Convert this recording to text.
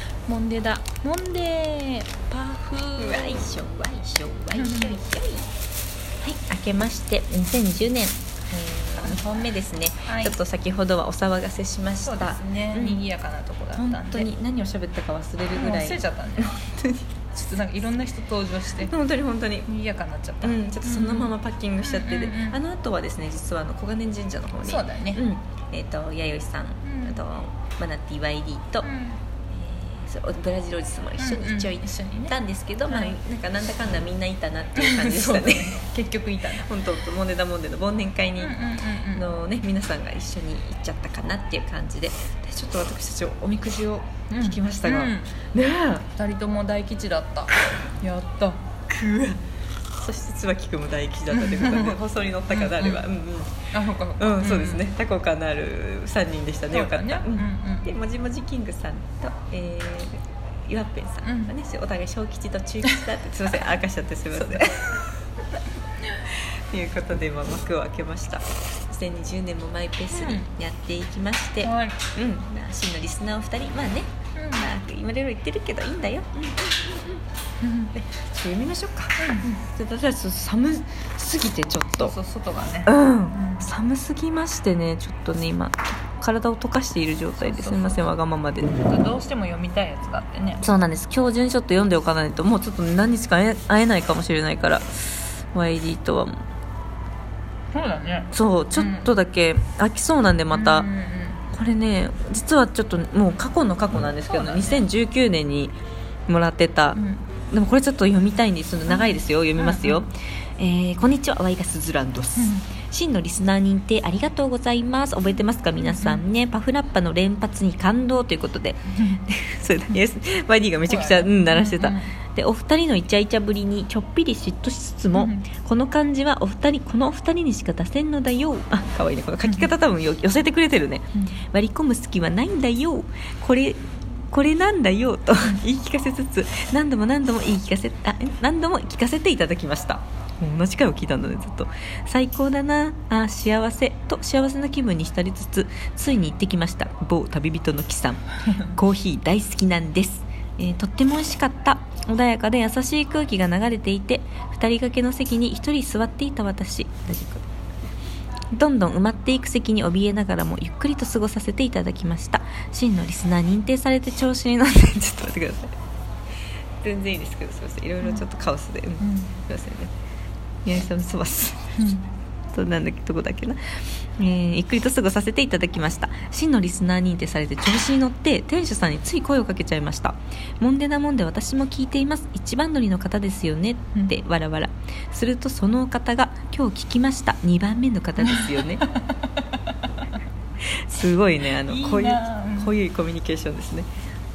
モンデだモンデパフワイショワイショワイショイショイはい明けまして2020年、えー、2本目ですね、はいちょっと先ほどはお騒がせしましたそうですね、うん賑やかなとこだったんで本当に何を喋ったか忘れるぐもうらい忘れちゃったねちょっとなんかいろんな人登場して本当に本当に賑やかになっちゃった、うん、ちょっとそのままパッキングしちゃってて、うんうんうんあの後はですね実はあの小金神社の方にそうだよねんえっ、と弥生さん、うんあとマナティ YD と、うんえーそうブラジルおじさんも一緒うんうにん一応行っ一緒にねたんですけど、はいまあ、なんかなんだかんだみんないたなっていう感じでしそうただね ね結局いたな本当モンデダモンデの忘年会に、うんうんうんうんのね、皆さんが一緒に行っちゃったかなっていう感じででちょっと私たちおみくじを引きましたが、うんねえ二人とも大吉だったやったそして椿君も大吉だったということ で放送に乗ったかなあれは、ううんんうんあそうかそううかん、そうですね、多幸感のある3人でしたねよかった、そうだねうんうんうんでもじもじキングさんと、えー、ゆわっぺんさんがね、お互い小吉と中吉だ ってすいません明かしちゃってすいません ということで、まあ、幕を開けました2020年もマイペースにやっていきまして、うんはいまあ、真のリスナーお二人まあね、うんまあ、今いろいろ言ってるけどいいんだよ、うん、ちょっうんと読みましょうか、ちょっと私たち寒すぎてちょっそとうそう外がねうんうん寒すぎましてねちょっとね今体を溶かしている状態ですそうそうそうすみませんわがままでどうしても読みたいやつがあってねそうなんです今日中にちょっと読んでおかないともうちょっと何日か会え会えないかもしれないから YD とはもうそうだねそうちょっとだけ飽きそうなんでまた、うんうんうんこれね実はちょっともう過去の過去なんですけど、そうだね2019年にもらってた、うんでもこれちょっと読みたいんです長いですよ読みますよ、えーこんにちはワイガスズランドス、真のリスナー認定ありがとうございます覚えてますか皆さんね、パフラッパの連発に感動という ことでそれだけです YD がめちゃくちゃ、そううだねん、鳴らしてた、うんうんでお二人のイチャイチャぶりにちょっぴり嫉妬しつつも、うんこの感じはお二人このお二人にしか出せんのだよあ可愛いねこの書き方多分よ寄せてくれてるね、うん割り込む隙はないんだよこれこれなんだよと 言い聞かせつつ何度も何度も言い聞かせあえ何度も聞かせていただきましたもう同じ回を聞いたんだねずっと最高だなあ幸せと幸せな気分に浸りつつついに行ってきました某旅人の木さんコーヒー大好きなんです、えーとっても美味しかった穏やかで優しい空気が流れていて二人掛けの席に一人座っていた私大丈夫かどんどん埋まっていく席に怯えながらもゆっくりと過ごさせていただきました真のリスナー認定されて調子に乗ってちょっと待ってください全然いいですけどすいませんいろいろちょっとカオスで、うんうんすいませんね八重さんそばすうんそうなんだっけどこだっけな、えーゆっくりと過ごさせていただきました真のリスナー認定されて調子に乗って店主さんについ声をかけちゃいましたもんでなもんで私も聞いています一番乗りの方ですよねってわらわらするとそのお方が今日聞きました2番目の方ですよ ねすごいねあのいいなあこういううんこういうコミュニケーションですね